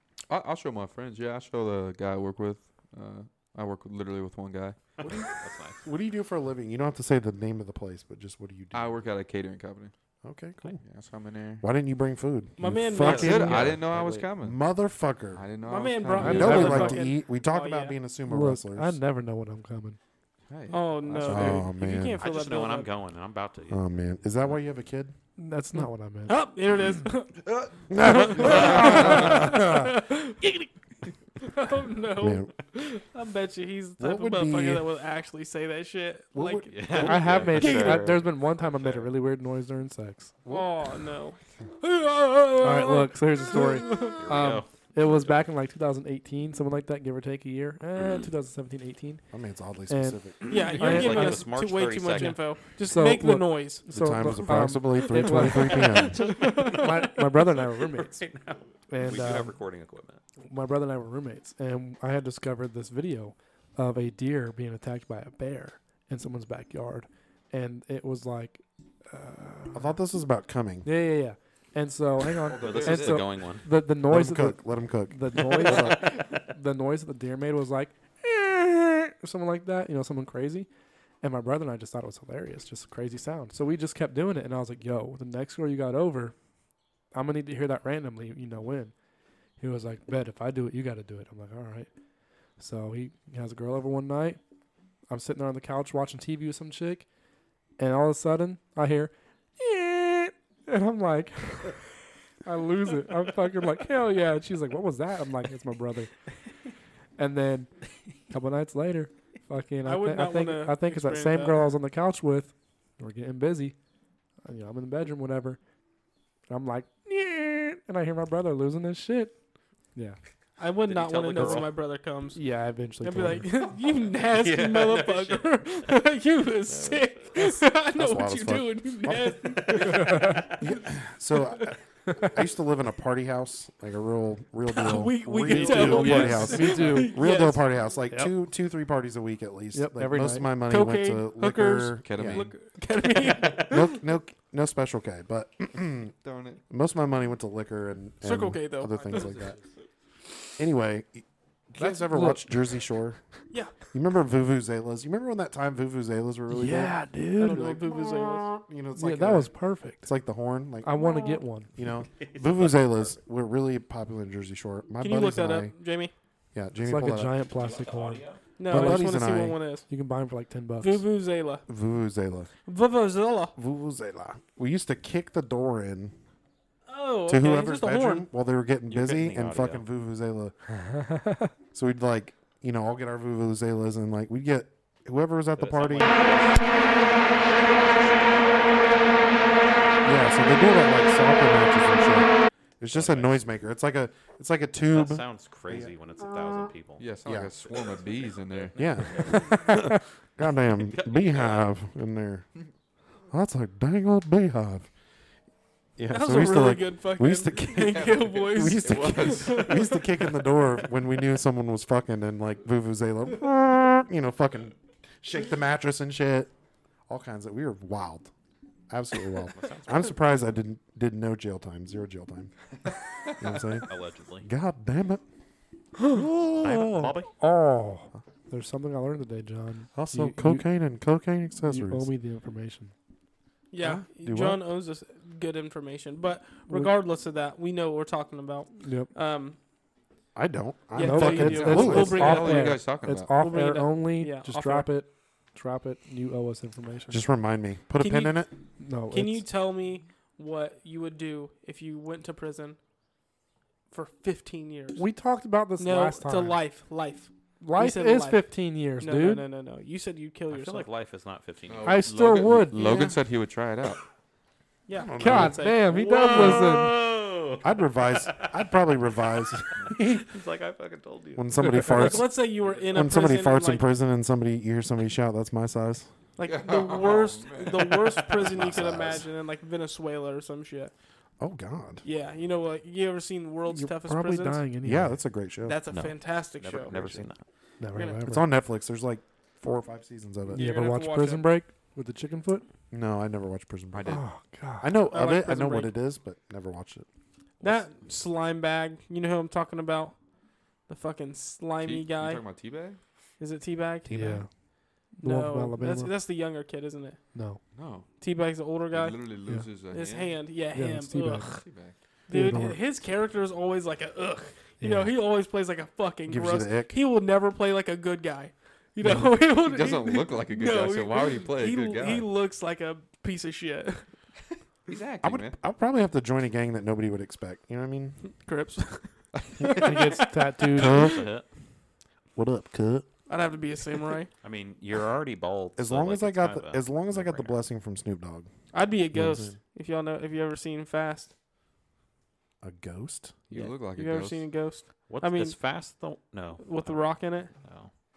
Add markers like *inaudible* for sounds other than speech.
I, I'll show my friends. Yeah, I show the guy I work with. Uh, I work with, literally with one guy. That's nice. What do you do for a living? You don't have to say the name of the place, but just what do you do? I work at a catering company. okay, cool. Yeah, so I'm in there. Why didn't you bring food? My you man Matt I fucking said yeah. I didn't know I was Wait. coming. I motherfucker. didn't know. My I was man coming. brought- I Yeah. know we Never like to fucking- eat. We talk Oh, about yeah. being a sumo Look, wrestlers. I never know when I'm coming. Hey, Oh no, that's what dude! I do. Oh, If you man. can't I fill just that know when bill I'm up- going, and I'm about to. *laughs* oh man, is that why you have a kid? *laughs* That's not what I meant. Oh, here it is. *laughs* oh no! Man, I bet you he's What the type of would motherfucker be- that will actually say that shit. What like, would- I have made. sure. I, there's been one time I made a really weird noise during sex. oh no! All right, look. So here's *laughs* the story. *laughs* Here we Um, go. It was back in like 2018, something like that, give or take a year. Eh, 2017, 18. I mean, it's oddly And- specific. Yeah, I you're am- giving Like, it us was March too, way too much 32nd. info. Just So, make the look, noise. The So, time was um, approximately it 3:23 p.m. *laughs* my, my brother *laughs* and I were roommates, Right now, and we do have um, recording equipment. my brother and I were roommates, and I had discovered this video of a deer being attacked by a bear in someone's backyard, and it was like, uh, I thought this was about coming. yeah, yeah, yeah. And so, hang on, Although this and is so the going one. the the Let noise him that the, cook. Let him cook. the noise the noise that the deer made was like "Eh," or something like that, you know, something crazy. And my brother and I just thought it was hilarious, just a crazy sound. So we just kept doing it and I was like, Yo, the next girl you got over, I'm gonna need to hear that randomly, you know when. He was like, Bet if I do it, you gotta do it. I'm like, All right. So he has a girl over one night. I'm sitting there on the couch watching TV with some chick, and all of a sudden I hear and I'm like *laughs* I lose it. I'm fucking like, hell yeah. And she's like, What was that? I'm like, It's my brother. And then a couple nights later, fucking, I, I would thi- I not think wanna I think it's that experience same that. girl I was on the couch with. We're getting busy. Uh, You know, I'm in the bedroom, whatever. And I'm like, yeah, and I hear my brother losing his shit. Yeah, I would Did you not tell want to the know till girl? my brother comes. yeah. I eventually I'd be told *laughs* her. like, you nasty Yeah. motherfucker. *laughs* you was sick. *laughs* I know wild what as you're fuck. doing, you nasty. So I, I used to live in a party house, like a real, *laughs* real deal, *laughs* We- we real can tell. *laughs* deal party Yes, house, me too. real deal Yes. party house, like Yep. two, two, three parties a week at least. Yep, Like every most of night. my money Cocaine, went to hookers, liquor, Ketamine. yeah. *laughs* Look, Ketamine, no, no, no special K, but Darn it. most of my money went to liquor and, and Circle K, though. other things like *laughs* that. Anyway, you guys That's- ever look. watched Jersey Shore? Yeah. You remember Vuvuzelas? You remember when that time Vuvuzelas were really yeah, I dude. big? don't know Like, Vuvuzelas. You know, it's yeah, like that a- was perfect. *laughs* it's like the horn, like I want to get one. you *laughs* know, Vuvuzelas were really popular in Jersey Shore. My Can you buddies look that and up, I, Jamie? yeah, Jamie It's like pulled a that up. giant plastic horn. No, My I just buddies want to and see I- what one is. You can buy them for like ten bucks. Vuvuzela. Vuvuzela. Vuvuzela. Vuvuzela. We used to kick the door in Oh, to okay. whoever's just a bedroom horn. while they were getting You're busy getting the and audio. fucking Vuvuzela. *laughs* so we'd like, you know, all get our Vuvuzelas and like we'd get whoever was at the Does party. it sound like- Yeah, so they do it at like soccer matches and shit. It's just a noisemaker. It's like a it's like a that tube. sounds crazy when it's a thousand people. Yeah, sounds Yeah. like a swarm of bees in there. Yeah. *laughs* *laughs* Goddamn beehive in there. That's a dang old beehive. Yeah, That so was we a used really to like good fucking. we used to *laughs* kick, *laughs* Thank you, boys. we used to kick, *laughs* we used to kick in the door when we knew someone was fucking and like vuvuzela, you know, fucking shake the mattress and shit, all kinds of. We were wild, absolutely wild. I'm surprised I didn't did no jail time, zero jail time. You know what I'm saying? Allegedly. God damn it! Damn it, Bobby. Oh, there's something I learned today, John. Also, You- you- cocaine and cocaine You, owe accessories. me the information. *laughs* Yeah, Huh? Do what? John owes us good information. But We- regardless of that, we know what we're talking about. Yep. Um, I don't. I'm Yeah, no, fucking you do. clueless. We'll It's What bring the it hell up are you later. guys talking It's about? off We'll bring air it up. only. Yeah, Just off drop it. Drop it. You owe us information. Just remind me. Put a Can pin you- in it. no. can you it's- tell me what you would do if you went to prison for 15 years? we talked about this no, last time. to life, life. Life said is life. 15 years, No, dude. no, no, no, no. You said you'd kill I feel yourself. like life is not 15 Oh. years. I still would. Logan Yeah. said he would try it out. yeah. don't know. God It's like, damn, he does listen. Whoa! *laughs* I'd revise. I'd probably *laughs* revise It's like I fucking told you. when somebody farts. Like, let's say you were in a when somebody prison and, farts in prison and somebody you hear somebody shout, "That's my size." like, like the Oh, worst, the worst prison you could Size. imagine in like Venezuela or some shit. Oh God. Yeah, you know, like you ever seen World's You're Toughest probably Prisons? dying anyway. Yeah, that's a great show. That's a No. fantastic Never, show. never seen that. never We're gonna- ever. It's on Netflix. There's like four or five seasons of it. You You're ever gonna have watch to watch Prison it. Break with the chicken foot? No, I never watched Prison I Break. did. Oh god. *gasps* I know I of it. like I Prison know what Break. it is, but never watched it. That slime bag, you know who I'm talking about? The fucking slimy Tea- guy. You talking about T-Bag? Is it Teabag? Teabag. Yeah. The one from No, Alabama? that's that's the younger kid, isn't it? No. No. Teabag's the older He guy. literally loses a His hand, hand. yeah, Yeah, him. it's Teabag. Ugh. T-Bag. Dude, Theodore. his character is always like a ugh. You Yeah. know, he always plays like a fucking Gives you gross. the ick. He will never play like a good guy. You know, *laughs* he, will- He doesn't look like a good no, guy, so why would he play he, a good guy? He looks like a piece of shit. *laughs* He's I acting, would. man. I'll probably have to join a gang that nobody would expect. You know what I mean? Crips. *laughs* he gets tattooed. That's a hit. What up, cut? I'd have to be a samurai. I mean, you're already bald. As so, long like, as I it's got kind the, of a as long as I got the no-brainer. blessing from Snoop Dogg, I'd be a You know what I'm ghost. saying? If y'all know, if you ever seen Fast, a ghost. You Yeah. look like a you ever ghost. seen a ghost What's I mean- is fast? The, no, with the no, rock in it? No,